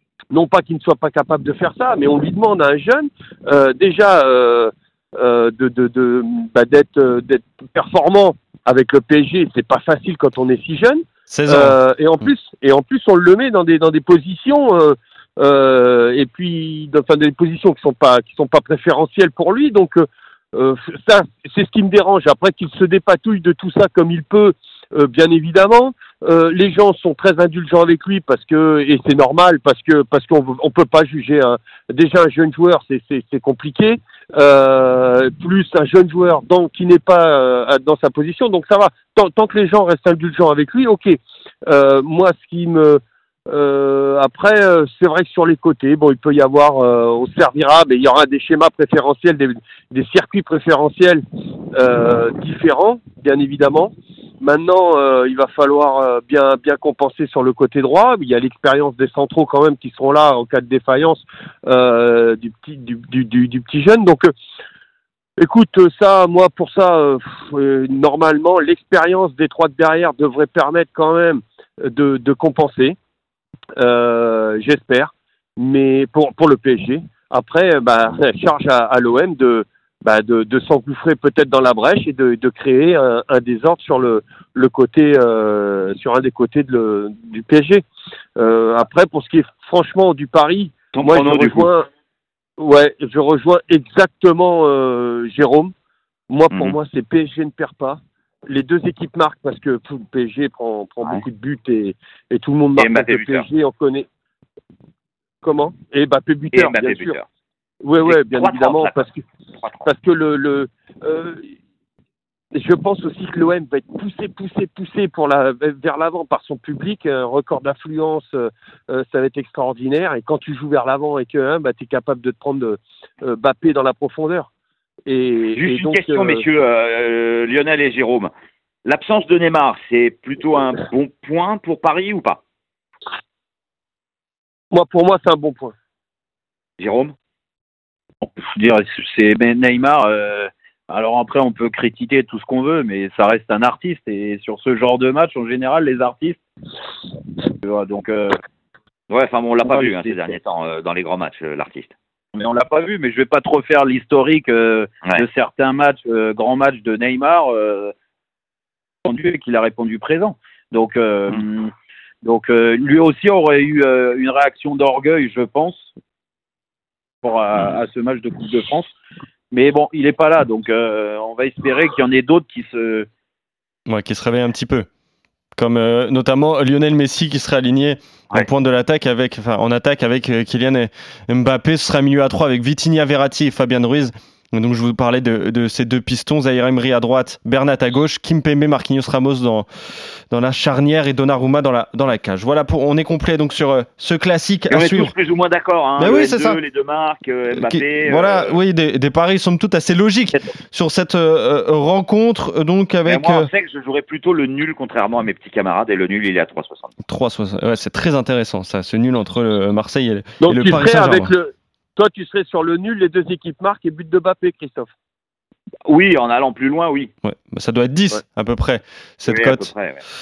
non pas qu'il ne soit pas capable de faire ça, mais on lui demande à un jeune euh, déjà euh, euh, de, de, de bah, d'être euh, d'être performant avec le PSG. C'est pas facile quand on est si jeune. 16 ans. Euh, et en plus, et en plus, on le met dans des dans des positions et puis enfin, des positions qui sont pas qui sont pas préférentielles pour lui. Donc euh, euh, ça, c'est ce qui me dérange. Après qu'il se dépatouille de tout ça comme il peut, euh, bien évidemment. Euh, les gens sont très indulgents avec lui parce que et c'est normal parce que parce qu'on on peut pas juger un, déjà un jeune joueur c'est c'est compliqué euh, plus un jeune joueur donc qui n'est pas euh, dans sa position donc ça va tant, tant que les gens restent indulgents avec lui ok euh, moi ce qui me euh, après euh, c'est vrai que sur les côtés bon il peut y avoir euh, on servira mais il y aura des schémas préférentiels des, circuits préférentiels euh, différents bien évidemment Maintenant, euh, il va falloir euh, bien bien compenser sur le côté droit. Il y a l'expérience des centraux quand même qui seront là en cas de défaillance du petit du, du, du, du petit jeune. Donc, écoute, ça, moi pour ça, euh, normalement, l'expérience des trois de derrière devrait permettre quand même de, de compenser. Euh, J'espère, mais pour pour le PSG. Après, bah, charge à, à l'OM de bah, de, de s'engouffrer peut-être dans la brèche et de, de créer un, un désordre sur le, le côté euh, sur un des côtés de le, du PSG. Euh, après, pour ce qui est franchement du Paris, Ton moi je rejoins, ouais, je rejoins exactement euh, Jérôme. Moi, pour Mhm. moi, c'est PSG ne perd pas. Les deux équipes marquent parce que le PSG prend, prend Ouais. beaucoup de buts et, et tout le monde marque. Mbappé le buteur. PSG, on connaît. Comment? Et Mbappé Et buteur, Mbappé bien sûr. buteur. Ouais, bien 3-30, évidemment, parce que 3-30. parce que le, le euh, je pense aussi que l'OM va être poussé, poussé, poussé pour la, vers l'avant par son public. Un record d'affluence, euh, euh, ça va être extraordinaire. Et quand tu joues vers l'avant et que hein, bah, tu es capable de te prendre euh, Bappé dans la profondeur. Et, Juste et une donc, question, euh, messieurs, euh, Lionel et Jérôme. L'absence de Neymar, c'est plutôt un bon point pour Paris ou pas? Moi, pour moi, c'est un bon point. Jérôme? Je dirais, c'est Neymar. euh, alors après, on peut critiquer tout ce qu'on veut, mais ça reste un artiste. Et sur ce genre de match, en général, les artistes. tu vois, donc, euh, Ouais, enfin bon, on l'a pas vu hein, ces derniers temps euh, dans les grands matchs, euh, l'artiste. Mais on l'a pas vu. Mais je vais pas trop faire l'historique euh, Ouais. de certains matchs, euh, grands matchs de Neymar. Euh, répondu et qu'il a répondu présent. Donc, euh, Mm. donc euh, lui aussi aurait eu euh, une réaction d'orgueil, je pense, pour à, à ce match de Coupe de France. Mais bon, il est pas là, donc euh, on va espérer qu'il y en ait d'autres qui se. Ouais, qui se réveille un petit peu. Comme euh, notamment Lionel Messi qui serait aligné en pointe de l'attaque avec, enfin, en attaque avec euh, Kylian Mbappé. Ce sera milieu à 3 avec Vitinha Verratti et Fabien Ruiz. Donc je vous parlais de, de ces deux pistons, Zaire Emery à droite, Bernat à gauche, Kimpembe, Marquinhos Ramos dans, dans la charnière et Donnarumma dans la, dans la cage. Voilà, pour, on est complet donc sur euh, ce classique Et on à est suivre. tous plus ou moins d'accord. Hein, Mais le oui, c'est N2, ça. Les deux marques, euh, Mbappé. Qui- voilà, euh, oui, des, des paris somme toute assez logiques sur cette euh, euh, rencontre, euh, donc mais avec moi, euh, on sait que je jouerais plutôt le nul, contrairement à mes petits camarades, et le nul, il est à 3,60. 3,60. Ouais, c'est très intéressant ça, ce nul entre le Marseille et le, Donc, et le tu Paris Saint-Germain. Toi, tu serais sur le nul, les deux équipes marquent et but de Bappé, Christophe. Oui, en allant plus loin, oui. Ouais, bah, ça doit être 10 Ouais. à peu près, cette Oui, cote. ouais.